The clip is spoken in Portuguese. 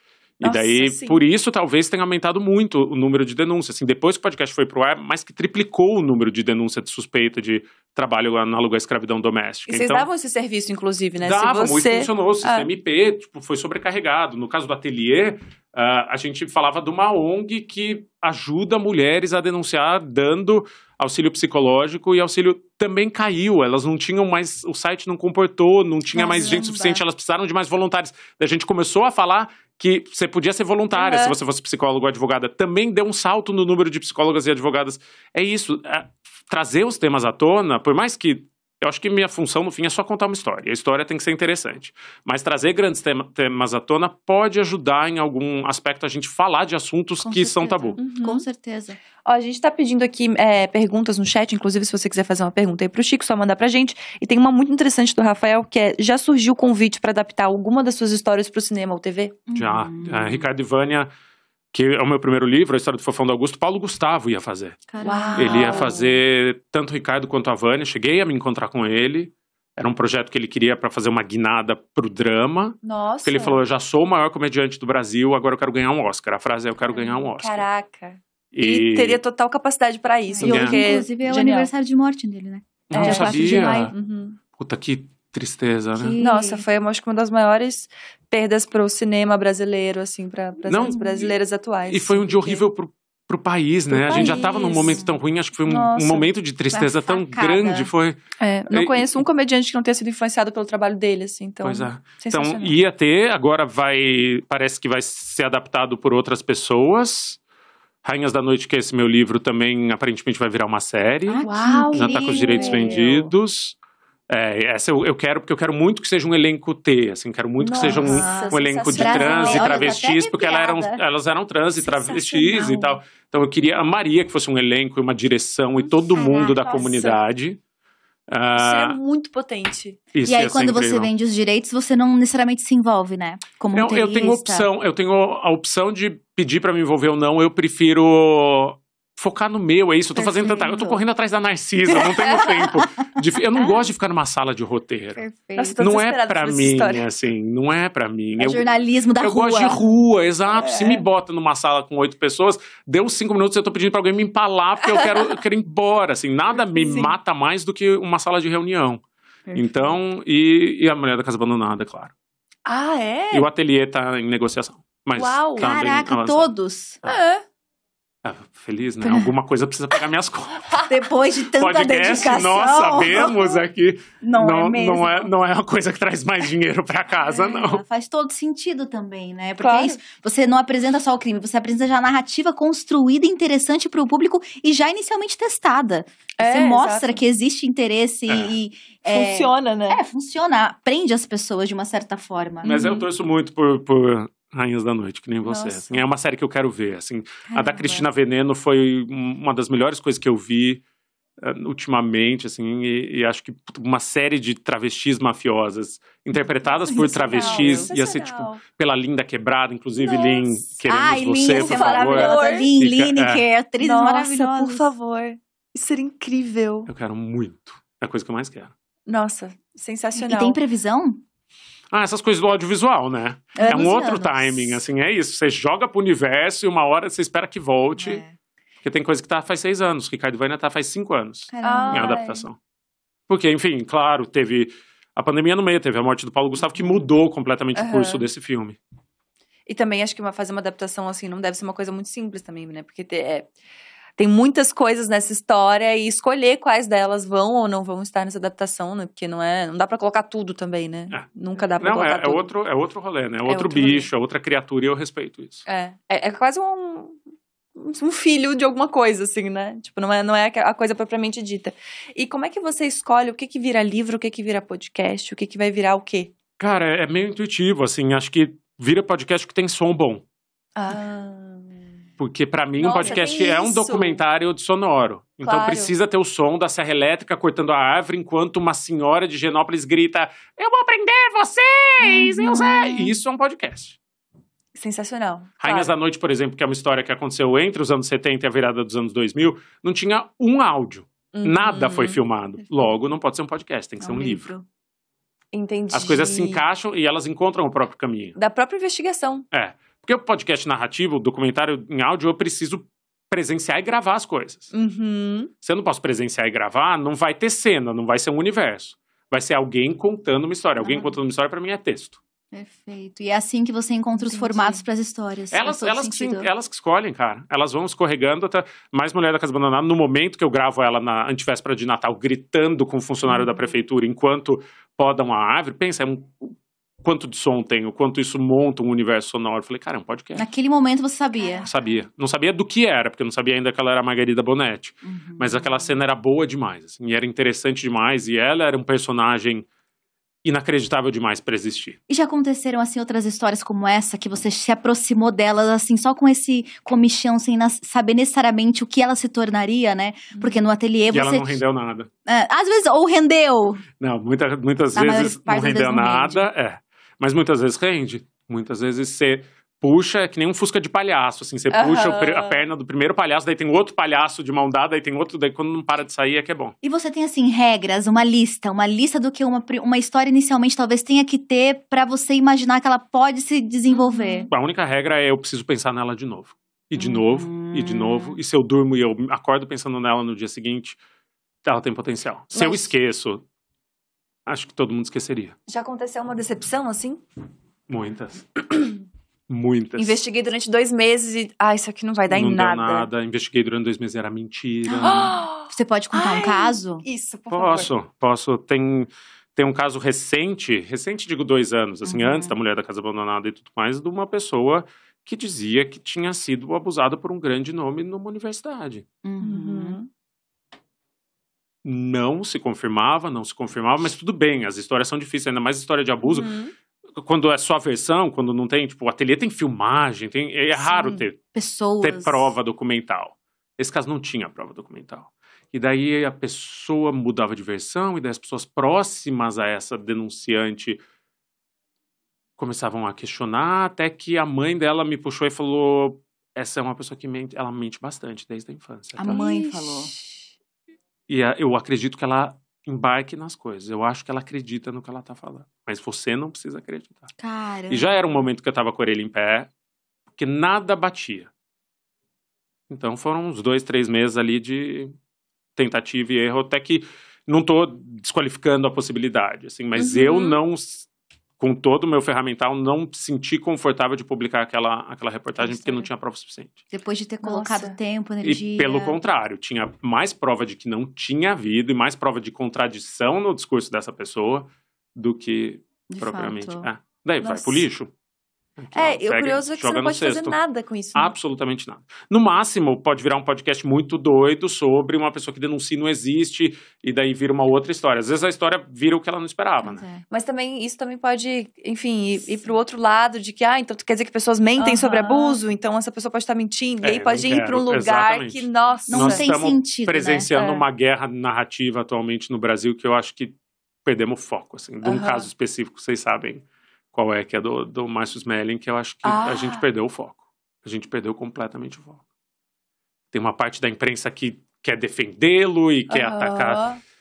Nossa, e daí, sim. por isso, talvez tenha aumentado muito o número de denúncias. Assim, depois que o podcast foi pro ar, mais que triplicou o número de denúncias de suspeita de trabalho análogo à escravidão doméstica. E vocês então, davam esse serviço, inclusive, né? Davam, Se você... e funcionou. O sistema ah. IP tipo, foi sobrecarregado. No caso do ateliê, uh, a gente falava de uma ONG que ajuda mulheres a denunciar, dando auxílio psicológico e auxílio também caiu. Elas não tinham mais, o site não comportou, não tinha mais gente suficiente, elas precisaram de mais voluntários. A gente começou a falar que você podia ser voluntária uhum. se você fosse psicólogo ou advogada. Também deu um salto no número de psicólogas e advogadas. É isso, é, trazer os temas à tona, por mais que eu acho que minha função, no fim, é só contar uma história. A história tem que ser interessante. Mas trazer grandes tema, temas à tona pode ajudar, em algum aspecto, a gente falar de assuntos Com que certeza. são tabu. Uhum. Com certeza. Ó, a gente está pedindo aqui é, perguntas no chat, inclusive, se você quiser fazer uma pergunta aí pro Chico, só mandar pra gente. E tem uma muito interessante do Rafael, que é: já surgiu o convite para adaptar alguma das suas histórias pro cinema ou TV? Já. Uhum. É, Ricardo e Vânia que é o meu primeiro livro, a história do Fofão do Augusto, Paulo Gustavo ia fazer. Ele ia fazer tanto o Ricardo quanto a Vânia. Cheguei a me encontrar com ele. Era um projeto que ele queria para fazer uma guinada pro drama. Nossa. Porque ele falou: Eu já sou o maior comediante do Brasil, agora eu quero ganhar um Oscar. A frase é: Eu quero ganhar um Oscar. Caraca. E, e teria total capacidade para isso. E porque... inclusive é o Genial. aniversário de morte dele, né? Não é, sabia. Uhum. Puta, que tristeza, né? Que... Nossa, foi acho que uma das maiores perdas para o cinema brasileiro, assim, para as brasileiras atuais. E foi um dia horrível pro, pro país, pro né? País. A gente já estava num momento tão ruim, acho que foi um, um momento de tristeza tão grande, foi... É, não conheço um comediante que não tenha sido influenciado pelo trabalho dele, assim, então... Pois é. Então, ia ter, agora vai... Parece que vai ser adaptado por outras pessoas... Rainhas da Noite, que é esse meu livro, também aparentemente vai virar uma série. Ah, uau, já está com os direitos vendidos. É, essa eu, eu, quero, porque eu quero muito que seja um elenco T, assim, quero muito Nossa, que seja um, um elenco de trans e travestis, porque elas eram, elas eram trans e travestis e tal. Então eu queria, amaria que fosse um elenco e uma direção e todo mundo da comunidade. Isso é ah, muito potente. e aí, quando você vende os direitos, você não necessariamente se envolve, né? Como não, eu tenho opção, eu tenho a opção de pedir para me envolver ou não. Eu prefiro focar no meu, é isso. Eu tô Perfeito. fazendo tanta. Eu tô correndo atrás da Narcisa, não tenho tempo. De, eu não gosto de ficar numa sala de roteiro. Perfeito. não é para mim, história. assim, não é para mim. É eu, jornalismo da eu rua. Eu gosto de rua, exato. É. Se me bota numa sala com oito pessoas, deu cinco minutos eu tô pedindo pra alguém me empalar, porque eu quero, eu quero ir embora, assim. Nada me Sim. mata mais do que uma sala de reunião. Perfeito. Então, e, e a Mulher da Casa Abandonada, claro. Ah, é? E o ateliê tá em negociação. Mas Uau, caraca, todos. É. Ah, feliz, né? Alguma coisa precisa pagar minhas contas. Depois de tanta Podcast, dedicação. nós sabemos aqui. Não, não, é mesmo. Não é, não é uma coisa que traz mais dinheiro para casa, é, não. Faz todo sentido também, né? Porque claro. é isso, você não apresenta só o crime, você apresenta já a narrativa construída, interessante para o público e já inicialmente testada. Você é, mostra exato. que existe interesse é. e. É, funciona, né? É, funciona. Aprende as pessoas de uma certa forma. Mas uhum. eu torço muito por, por Rainhas da Noite, que nem você. Assim, é uma série que eu quero ver. Assim, a da Cristina Veneno foi uma das melhores coisas que eu vi uh, ultimamente, assim, e, e, acho que uma série de travestis mafiosas interpretadas por travestis ia ser tipo pela Linda Quebrada, inclusive Nossa. Lin, queremos Ai, você, Lin, por favor. Lin, Lineker, é. atriz Nossa, maravilhosa. por favor. Isso seria incrível. Eu quero muito. É a coisa que eu mais quero. Nossa, sensacional. E tem previsão? Ah, essas coisas do audiovisual, né? Anos é um outro anos. timing, assim, é isso. Você joga pro universo e uma hora você espera que volte. É. Porque tem coisa que tá faz seis anos. Ricardo Vânia tá faz cinco anos Caramba. em adaptação. Porque, enfim, claro, teve a pandemia no meio, teve a morte do Paulo Gustavo, que mudou completamente uhum. o curso desse filme. E também acho que fazer uma adaptação assim não deve ser uma coisa muito simples também, né? Porque é, tem muitas coisas nessa história e escolher quais delas vão ou não vão estar nessa adaptação, né? Porque não é, não dá para colocar tudo também, né? É. Nunca dá para colocar é, tudo. É outro, é outro rolê, né? É, é outro, outro bicho, rolê. é outra criatura e eu respeito isso. É, é, é, quase um um filho de alguma coisa, assim, né? Tipo, não é, não é a coisa propriamente dita. E como é que você escolhe o que que vira livro, o que que vira podcast, o que que vai virar o quê? Cara, é meio intuitivo, assim. Acho que vira podcast que tem som bom. Ah... Porque para mim Nossa, um podcast é um documentário sonoro. Então claro. precisa ter o som da serra elétrica cortando a árvore enquanto uma senhora de Genópolis grita: "Eu vou prender vocês!" Uhum. Eu sei. Isso é um podcast. Sensacional. Rainhas claro. da Noite, por exemplo, que é uma história que aconteceu entre os anos 70 e a virada dos anos 2000, não tinha um áudio. Uhum. Nada foi filmado. Logo, não pode ser um podcast, tem que é ser um, um livro. livro. Entendi. As coisas se encaixam e elas encontram o próprio caminho. Da própria investigação. É. Porque o podcast narrativo, o documentário em áudio, eu preciso presenciar e gravar as coisas. Uhum. Se eu não posso presenciar e gravar, não vai ter cena, não vai ser um universo. Vai ser alguém contando uma história. Alguém ah. contando uma história, para mim, é texto. Perfeito. E é assim que você encontra os Entendi. formatos para as histórias. Elas, elas, que, elas que escolhem, cara. Elas vão escorregando até. Mais Mulher da Casa Abandonada, no momento que eu gravo ela na antivéspera de Natal, gritando com o funcionário uhum. da prefeitura enquanto podam a árvore, pensa, é um quanto de som tem, o quanto isso monta um universo sonoro. Eu falei, cara, é um podcast. Naquele momento você sabia? Sabia. Não sabia do que era, porque eu não sabia ainda que ela era a Margarida Bonetti. Uhum. Mas aquela cena era boa demais, assim, e era interessante demais, e ela era um personagem inacreditável demais para existir. E já aconteceram assim outras histórias como essa que você se aproximou delas assim só com esse comichão sem saber necessariamente o que ela se tornaria, né? Porque no ateliê e você ela não rendeu nada. É, às vezes ou rendeu. Não, muita, muitas vezes não rendeu vezes nada, não é. Mas muitas vezes rende. Muitas vezes você puxa, é que nem um fusca de palhaço, assim. Você uhum. puxa a perna do primeiro palhaço, daí tem outro palhaço de mão dada, daí tem outro, daí quando não para de sair é que é bom. E você tem, assim, regras, uma lista, uma lista do que uma, uma história inicialmente talvez tenha que ter para você imaginar que ela pode se desenvolver. A única regra é eu preciso pensar nela de novo. E de novo, hum. e de novo. E se eu durmo e eu acordo pensando nela no dia seguinte, ela tem potencial. Se eu esqueço, acho que todo mundo esqueceria. Já aconteceu uma decepção assim? Muitas. Muitas. Investiguei durante dois meses e. Ah, isso aqui não vai dar não em nada. Não nada. Investiguei durante dois meses, era mentira. Você pode contar Ai, um caso? Isso, por posso, favor. Posso, posso. Tem, tem um caso recente, recente digo dois anos, assim, uhum. antes da mulher da casa abandonada e tudo mais, de uma pessoa que dizia que tinha sido abusada por um grande nome numa universidade. Uhum. Não se confirmava, não se confirmava, mas tudo bem, as histórias são difíceis, ainda mais história de abuso. Uhum quando é só a versão, quando não tem, tipo, o ateliê tem filmagem, tem, é Sim, raro ter, pessoas. ter prova documental. Esse caso não tinha prova documental. E daí a pessoa mudava de versão, e daí as pessoas próximas a essa denunciante começavam a questionar, até que a mãe dela me puxou e falou: essa é uma pessoa que mente, ela mente bastante desde a infância. A tá? mãe falou. E eu acredito que ela embarque nas coisas. Eu acho que ela acredita no que ela tá falando. Mas você não precisa acreditar. Cara. E já era um momento que eu tava com a orelha em pé, porque nada batia. Então foram uns dois, três meses ali de tentativa e erro, até que não tô desqualificando a possibilidade, assim, mas uhum. eu não com todo o meu ferramental, não senti confortável de publicar aquela, aquela reportagem porque não tinha prova suficiente. Depois de ter colocado Nossa. tempo, energia. E pelo contrário, tinha mais prova de que não tinha havido e mais prova de contradição no discurso dessa pessoa do que de propriamente. É. Daí Nossa. vai pro lixo. É, o curioso é que você não pode cesto. fazer nada com isso. Né? Absolutamente nada. No máximo, pode virar um podcast muito doido sobre uma pessoa que denuncia não existe e daí vira uma outra história. Às vezes a história vira o que ela não esperava, né? É. Mas também, isso também pode, enfim, ir, ir pro outro lado de que, ah, então quer dizer que pessoas mentem sobre abuso, então essa pessoa pode estar mentindo. É, e aí pode ir para um lugar Exatamente. que, nossa... Não Nós tem estamos sentido, né? presenciando né? uma guerra narrativa atualmente no Brasil que eu acho que perdemos foco, assim. De um caso específico, vocês sabem qual é, que é do, do Márcio Smelling, que eu acho que ah. a gente ah. perdeu o foco. A gente perdeu completamente o foco. Tem uma parte da imprensa que quer defendê-lo e quer uhum. atacar.